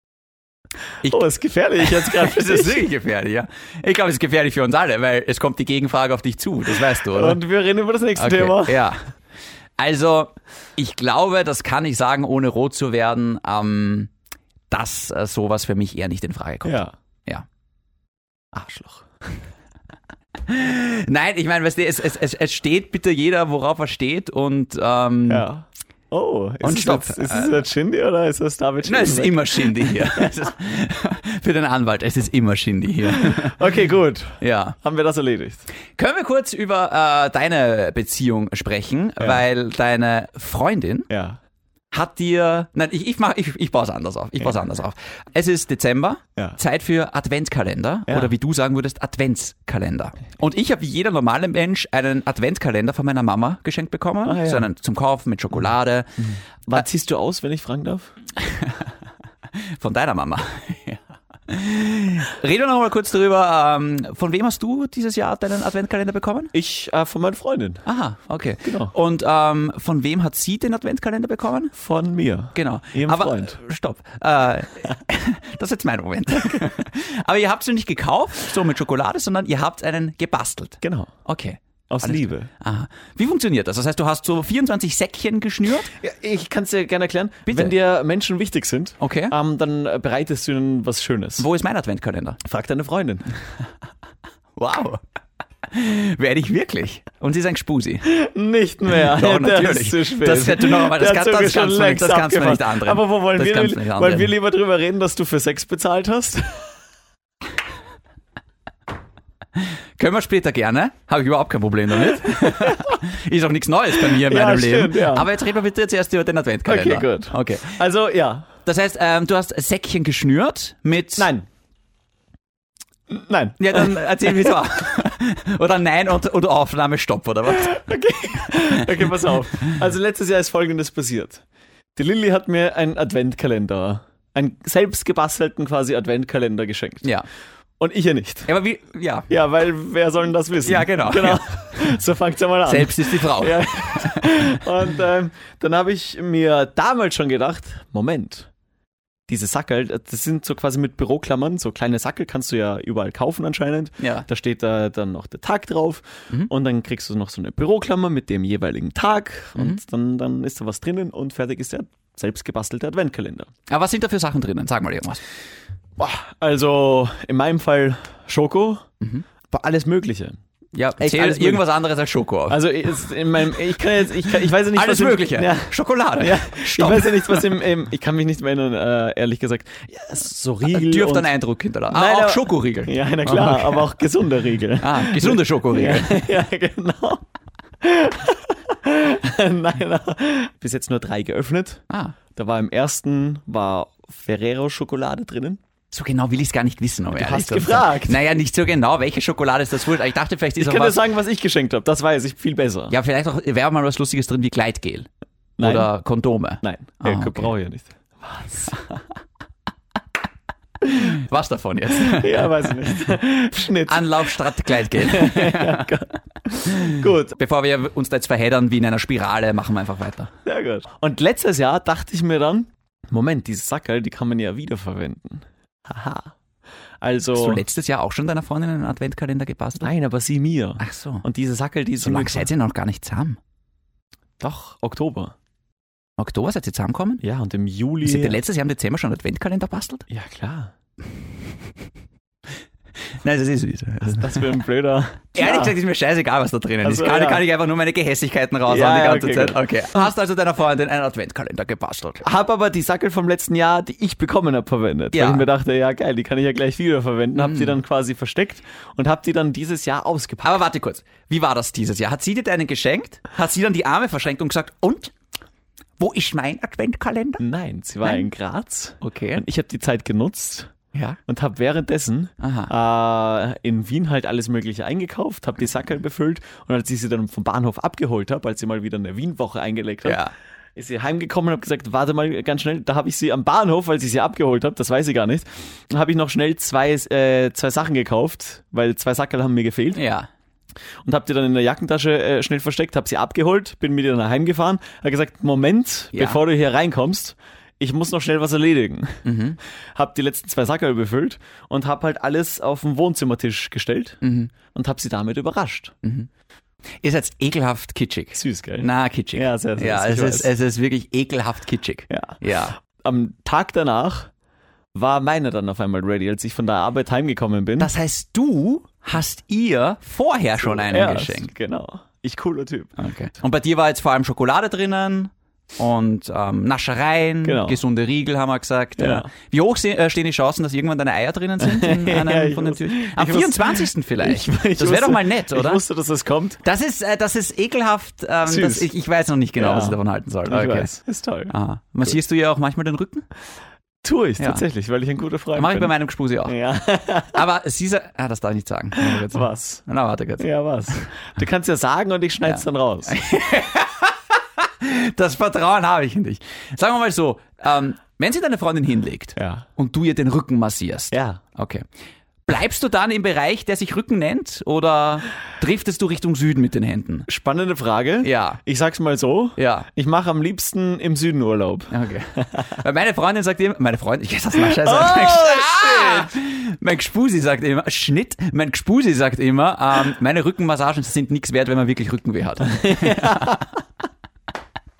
Oh, ist gefährlich jetzt gerade für das ist dich. wirklich gefährlich, ja. Ich glaube, es ist gefährlich für uns alle, weil es kommt die Gegenfrage auf dich zu. Das weißt du, oder? Und wir reden über das nächste Thema. Ja. Also, ich glaube, das kann ich sagen, ohne rot zu werden, ähm, dass äh, sowas für mich eher nicht in Frage kommt. Ja. Ja. Arschloch. Nein, ich meine, weißt du, es, es, es, es steht bitte jeder, worauf er steht und, ähm, Ja. Oh, ist Und es stopp. Jetzt, ist es jetzt Shindy oder ist es David Shindy? Na, es ist immer Schindy hier. Es ist, für den Anwalt, es ist immer Schindy hier. okay, gut. Ja. Haben wir das erledigt? Können wir kurz über äh, deine Beziehung sprechen? Weil deine Freundin Ja. hat dir. Nein, ich, ich, mach, ich, ich baue es anders auf. Ich baue es anders auf. Es ist Dezember, Ja. Zeit für Adventskalender Ja. oder wie du sagen würdest, Adventskalender. Und ich habe wie jeder normale Mensch einen Adventskalender von meiner Mama geschenkt bekommen. Ah, ja. Mhm. So einen zum Kaufen mit Schokolade. Wann Äh, ziehst du aus, wenn ich fragen darf? Von deiner Mama. Ja. Reden wir noch mal kurz drüber. Ähm, von wem hast du dieses Jahr deinen Adventkalender bekommen? Ich, äh, von meiner Freundin. Aha, okay. Genau. Und ähm, von wem hat sie den Adventkalender bekommen? Von mir. Genau. Ihrem Aber, Freund. Stopp. Äh, das ist jetzt mein Moment. Aber ihr habt sie nicht gekauft, so mit Schokolade, sondern ihr habt einen gebastelt. Genau. Okay. Aus Alles Liebe. Aha. Wie funktioniert das? Das heißt, du hast so 24 Säckchen geschnürt? Ja, ich kann es dir gerne erklären. Bitte. Wenn dir Menschen wichtig sind, Okay. ähm, dann äh, bereitest du ihnen was Schönes. Wo ist mein Adventkalender? Frag deine Freundin. Wow. Werde ich wirklich. Und sie ist ein Spusi. Nicht mehr. Doch, Der natürlich. Ist zu spät. Das hätte noch einmal- das Der kann- Zug das ist schon kannst du nicht- längst das kannst du nicht abgefahren. andern. Aber wo wollen Das wir, kannst du li- nicht wollen wir andern. lieber drüber reden, dass du für Sex bezahlt hast? Können wir später gerne. Habe ich überhaupt kein Problem damit. ist auch nichts Neues bei mir in Ja, meinem stimmt, Leben. ja. Aber jetzt reden wir bitte jetzt erst über den Adventkalender. Okay, gut. Okay. Also, ja. Das heißt, ähm, du hast Säckchen geschnürt mit. Nein. Nein. Ja, dann erzähl, wie es war. oder nein und, oder Aufnahme stopp, oder was? Okay, pass auf. Also letztes Jahr ist folgendes passiert. Die Lilly hat mir einen Adventkalender einen selbstgebastelten quasi Adventkalender geschenkt. Ja. Und ich ihr nicht. Ja, Aber wie, ja. Ja, weil wer soll denn das wissen? Ja, genau. genau. Ja. So fangt's ja mal an. Selbst ist die Frau. Ja. Und ähm, dann habe ich mir damals schon gedacht, Moment, diese Sackel, das sind so quasi mit Büroklammern, so kleine Sackel kannst du ja überall kaufen anscheinend. Ja. Mhm. Da steht da dann noch der Tag drauf und dann kriegst du noch so eine Büroklammer mit dem jeweiligen Tag Mhm. und dann, dann ist da was drinnen und fertig ist der selbstgebastelte Adventkalender. Aber was sind da für Sachen drinnen? Sag mal irgendwas. Boah, also in meinem Fall Schoko, Mhm. aber alles Mögliche. Ja, Echt, zähl alles irgendwas anderes als Schoko auf. Also ist in meinem, ich kann jetzt, ich, kann, ich weiß ja nicht, alles was im- Mögliche. Ja. Schokolade. Ja, ich Stopp. weiß ja nicht, was im, im ich kann mich nicht mehr erinnern, äh, ehrlich gesagt. Ja, so Riegel. Äh, Dürfte einen und, Eindruck hinterlassen. Nein, ah, auch aber- Schokoriegel. ja, na klar, aber auch gesunder Riegel. Ah, gesunde Schokoriegel. ja, ja, genau. Nein, aber bis jetzt nur drei geöffnet. Ah. Da war im ersten war Ferrero Schokolade drinnen. So genau will ich es gar nicht wissen, aber Du hast gefragt. Naja, nicht so genau. Welche Schokolade ist das wohl? Ich dachte, vielleicht ist Ich auch kann dir was. sagen, was ich geschenkt habe. Das weiß ich viel besser. Ja, vielleicht auch, wäre mal was Lustiges drin wie Gleitgel. Nein. Oder Kondome. Nein, Ah, äh, okay. brauche ich ja nicht. Was davon jetzt? Ja, weiß ich nicht. Schnitt. Anlauf statt Gleitgel. Gut. Bevor wir uns da jetzt verheddern wie in einer Spirale, machen wir einfach weiter. Sehr gut. Und letztes Jahr dachte ich mir dann, Moment, diese Sackerl, die kann man ja wiederverwenden. Haha. Hast du Also, letztes Jahr auch schon deiner Freundin einen Adventkalender gebastelt? nein, aber sie mir. Ach so. Und diese Sackerl, die Ah. so mir- lange seid ihr noch gar nicht zusammen. Doch, Oktober. Oktober seid ihr zusammengekommen? Ja, und im Juli. Seid ihr letztes Jahr im Dezember schon einen Adventkalender bastelt? ja, klar. Nein, das ist süß. Das wäre ein blöder. Also, Ehrlich Ja. gesagt ist mir scheißegal, was da drinnen Also, ist. Kann, ja. kann ich einfach nur meine Gehässigkeiten raushauen Ja, die ja, ganze okay, Zeit. gut. Okay. Du hast also deiner Freundin einen Adventkalender gebastelt. Hab aber die Sackel vom letzten Jahr, die ich bekommen habe, verwendet. Ja. Hm. Weil ich mir dachte, ja geil, die kann ich ja gleich wiederverwenden. Hab die dann quasi versteckt und hab die dann dieses Jahr ausgepackt. Aber warte kurz. Wie war das dieses Jahr? Hat sie dir deinen geschenkt? Hat sie dann die Arme verschränkt und gesagt, und? Wo ist mein Adventkalender? Nein, sie war in Graz. Okay. Und ich habe die Zeit genutzt. Ja. und habe währenddessen äh, in Wien halt alles Mögliche eingekauft, habe die Sackerl befüllt und als ich sie dann vom Bahnhof abgeholt habe, als sie mal wieder eine Wienwoche eingelegt hat, Ja. ist sie heimgekommen und habe gesagt, warte mal ganz schnell, da habe ich sie am Bahnhof, als ich sie abgeholt habe, das weiß ich gar nicht, habe ich noch schnell zwei, äh, zwei Sachen gekauft, weil zwei Sackerl haben mir gefehlt Ja. und habe die dann in der Jackentasche äh, schnell versteckt, habe sie abgeholt, bin mit ihr nach Hause gefahren, habe gesagt, Moment, Ja. bevor du hier reinkommst, ich muss noch schnell was erledigen. Mhm. Habe die letzten zwei Sackerl befüllt und habe halt alles auf den Wohnzimmertisch gestellt Mhm. und habe sie damit überrascht. Ihr seid ekelhaft kitschig. Süß, gell? Na, kitschig. Ja, sehr, sehr Ja, süß, es ich ist, weiß. es ist wirklich ekelhaft kitschig. Ja. Ja. Am Tag danach war meine dann auf einmal ready, als ich von der Arbeit heimgekommen bin. Das heißt, du hast ihr vorher schon einen Erst, geschenkt. Genau. Ich cooler Typ. Okay. Und bei dir war jetzt vor allem Schokolade drinnen und ähm, Naschereien, Genau. gesunde Riegel, haben wir gesagt. Ja. Äh, Wie hoch se- äh, stehen die Chancen, dass irgendwann deine Eier drinnen sind? In einem Ja, ich von den wusste- Türchen? Am ich wusste- 24. vielleicht. Ich das wäre doch wusste- mal nett, oder? Ich wusste, dass das kommt. das ist, äh, das ist ekelhaft. Ähm, Süß. das, ich, ich weiß noch nicht genau, Ja. was ich davon halten soll. Ich Okay. weiß. Ist toll. Ah, massierst du ja auch manchmal den Rücken? Tue ich Ja. tatsächlich, weil ich ein guter Freund Mache ich bei bin. meinem Gespusi auch. ja. Aber sie sa- ah, das darf ich nicht sagen. Warte kurz. Was? Na, warte kurz. Ja, was? Du kannst ja sagen und ich schneide es dann raus. Das Vertrauen habe ich in dich. Sagen wir mal so, ähm, wenn sie deine Freundin hinlegt Ja. und du ihr den Rücken massierst, Ja. Okay. Bleibst du dann im Bereich, der sich Rücken nennt, oder driftest du Richtung Süden mit den Händen? Spannende Frage. Ja. Ich sag's mal so. Ja. Ich mache am liebsten im Süden Urlaub. Okay. Weil meine Freundin sagt immer, meine Freundin, ich das mal scheiße. mein, ah! mein Gspusi sagt immer, Schnitt, mein Gspusi sagt immer, ähm, meine Rückenmassagen sind nichts wert, wenn man wirklich Rückenweh hat.